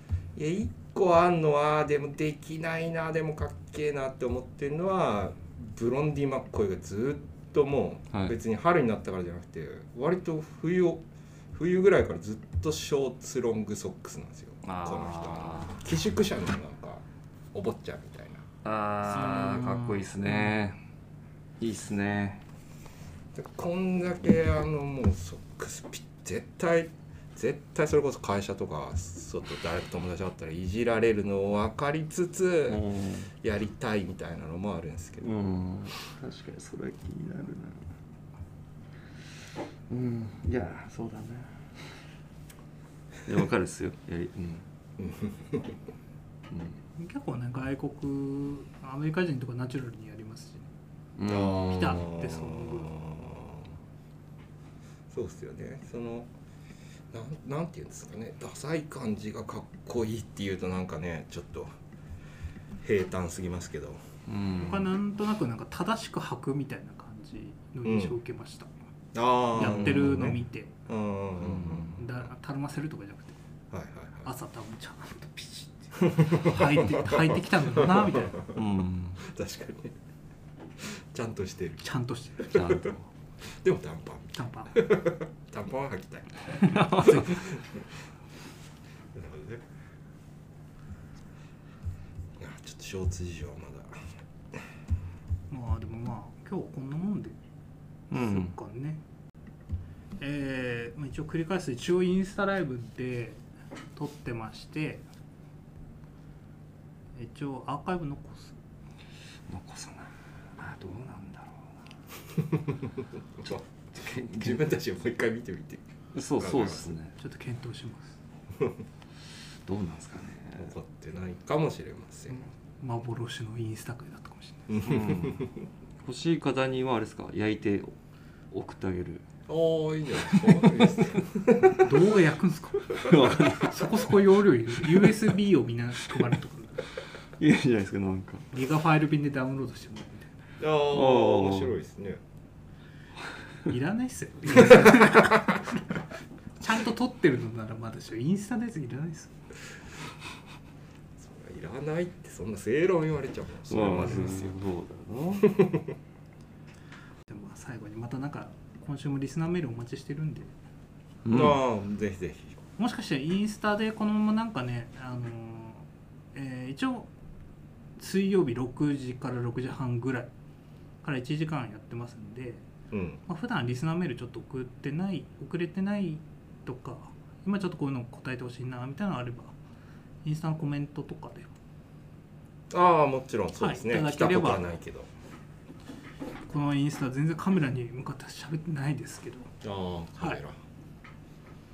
いや1個あんのはでもできないなでもかっけえなって思ってるのはブロンディ・マッコイがずっともはうい別に春になったからじゃなくて割と冬を冬ぐらいからずっとショーツロングソックスなんですよこのあー人は寄宿舎のなんかお坊ちゃんみたいなあーかっこいいっすねいいっすねでこんだけあのもうソックスピッ絶対絶対それこそ会社とか外誰と友達だったらいじられるのを分かりつつやりたいみたいなのもあるんですけど、うん確かにそれは気になるなうんいやそうだねいやわかるっすよやりうん結構ね外国アメリカ人とかナチュラルにやりますしねうん来たってその分そうっすよねそのなんなんていうんですかねダサい感じがかっこいいっていうとなんかねちょっと平坦すぎますけどうん僕はなんとなくなんか正しく履くみたいな感じの印象を受けました、あやってるの見て、うんうんうんうんだたるませるとかじゃなくてはいはいはい朝多分ちゃんとピチって履いて履いてきたんだなみたいなうん確かにねちゃんとしてるちゃんとしてるちゃんとでも短パン短パン短パンは履き たいなるほどねいやちょっとショーツ事情はまだまあでもまあ今日はこんなもんで、うんそっかねえーまあ、一応繰り返す一応インスタライブで撮ってまして一応アーカイブ残す残さないあどうなんだろちょっとう な自分たちをもう一回見てみてそうそうですねちょっと検討しますどうなんですかね分かってないかもしれません幻のインスタ会だったかもしれな いうん欲しい方にはあれですか焼いて送ってあげ るおーいいんじゃないですか 動画焼くんすかわかんないそこそこ容量いる USB をみんな配るとかいいじゃないですかなんかギガファイル便でダウンロードしてもらうみたいなああおー面白いですねいらないっすよ ちゃんと撮ってるのならまだしろインスタのやついらないっすよいらないってそんな正論言われちゃうもんそれまでですよそうだなでも最後にまたなんか今週もリスナーメールお待ちしてるんでうんああぜひぜひもしかしてインスタでこのままなんかね、あのーえー一応水曜日6時から6時半ぐらいから1時間やってますんで、うんまあ普段リスナーメールちょっと送ってない送れてないとか今ちょっとこういうの答えてほしいなみたいなのあればインスタのコメントとかでああもちろんそうですね、はいい来たただけれこばとはないけどこのインスタ全然カメラに向かって喋ってないですけど、ああカメラ、は